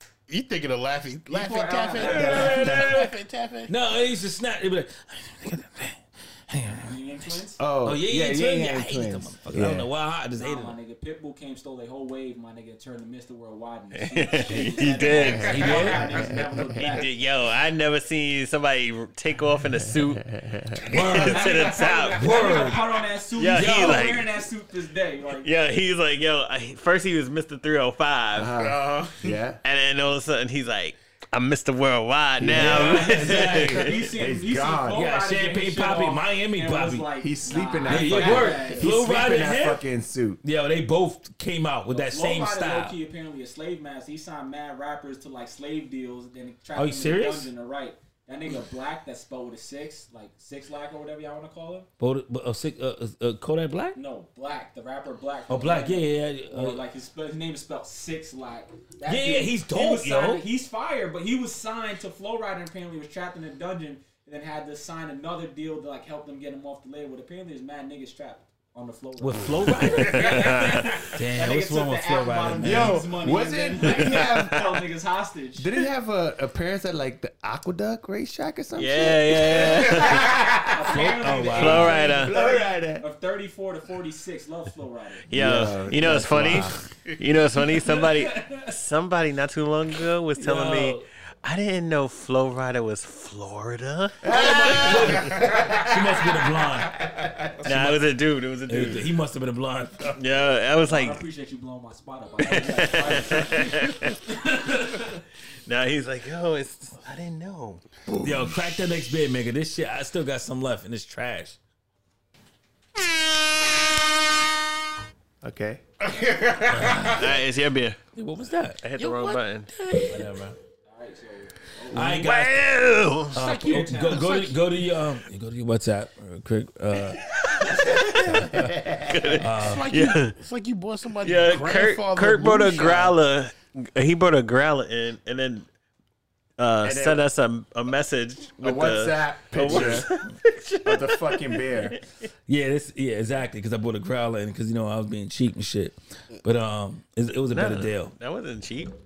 You thinking of laughing, laughing, Before taffing, Al- laughing, taffing? no. It used to snap. It'd be like, Union twins. oh yeah, yeah, yeah, yeah. I hated them. twins. motherfuckers. I don't know why. I just Nah, hated my them. nigga, Pitbull came stole a whole wave. My nigga turned the Mister Worldwide. He did. He did. He did. Yo, I never seen somebody take off in a suit to the top. Word. Put on that suit. Yeah, He's he still like- wearing that suit this day. Like, Yeah, he's like, yo. I, first he was Mister Three Hundred Five, Uh, yeah. and then all of a sudden he's like, I'm Mister Worldwide now. exactly. You see, It's you see gone. Flo Yeah, Rida get Champagne his shit Poppy, off Miami and was Poppy. Like, He's sleeping nah, that Yeah, fucking. word. He's Lil sleeping Rod in that here? fucking suit. Yo, they both came out with that Flo same Rida style. Low-key apparently a slave master. He signed mad rappers to like slave deals. Then trapped Are you them serious? In the dungeon to write. That nigga black that's spelled with a six, like six lack or whatever y'all want to call him. Both, but, uh, six- uh, uh, Kodak Black? No, black. The rapper black. Oh, Black, yeah, yeah, yeah. Or Uh, like his, spe- his name is spelled Six Lack. That Yeah, dude- yeah, he's he dope, was signed- yo. He's fire, but he was signed to Flow Rider and apparently was trapped in a dungeon and then had to sign another deal to like help them get him off the label. But apparently, there's mad niggas trapped on the Flow Rider. with Flow Rider? Damn, what's wrong with Flow Rider, man? Yo, was it- Like, did he have- held niggas hostage. Did he have a appearance at like the Aqueduct racetrack or something? yeah, yeah, yeah. oh, Apparently, the Flow age Rider. All right. uh, Of 34 to 46, love Flow Rider. Yo, Yeah, you know it's that's funny. wild. You know it's funny. Somebody, somebody not too long ago was telling Yo. me, I didn't know Flow Rider was Florida. She must have been a blonde. Nah, it was a dude. It was a It was- dude. He must have been a blonde. Yeah, I was I like, appreciate you blowing my spot up. I appreciate you. nah. He's like, yo, it's. I didn't know. Yo, crack that next bid, nigga. This shit, I still got some left, and it's trash. Okay. That is your beer. What was that? I hit the wrong button. Whatever. Alright, so All right, guys. Wow. Uh, Go, go, go, to, go to your um, go to your WhatsApp real quick. Uh, It's like you, it's like you bought somebody. Yeah, Kurt, grandfather Kurt brought a moonshine. growler. He brought a growler in and then uh, sent us a, a message A with the, WhatsApp picture of the fucking beer. yeah, this, yeah, exactly. Because I bought a growler and because you know I was being cheap and shit. But um, it, it was a better deal. That wasn't cheap.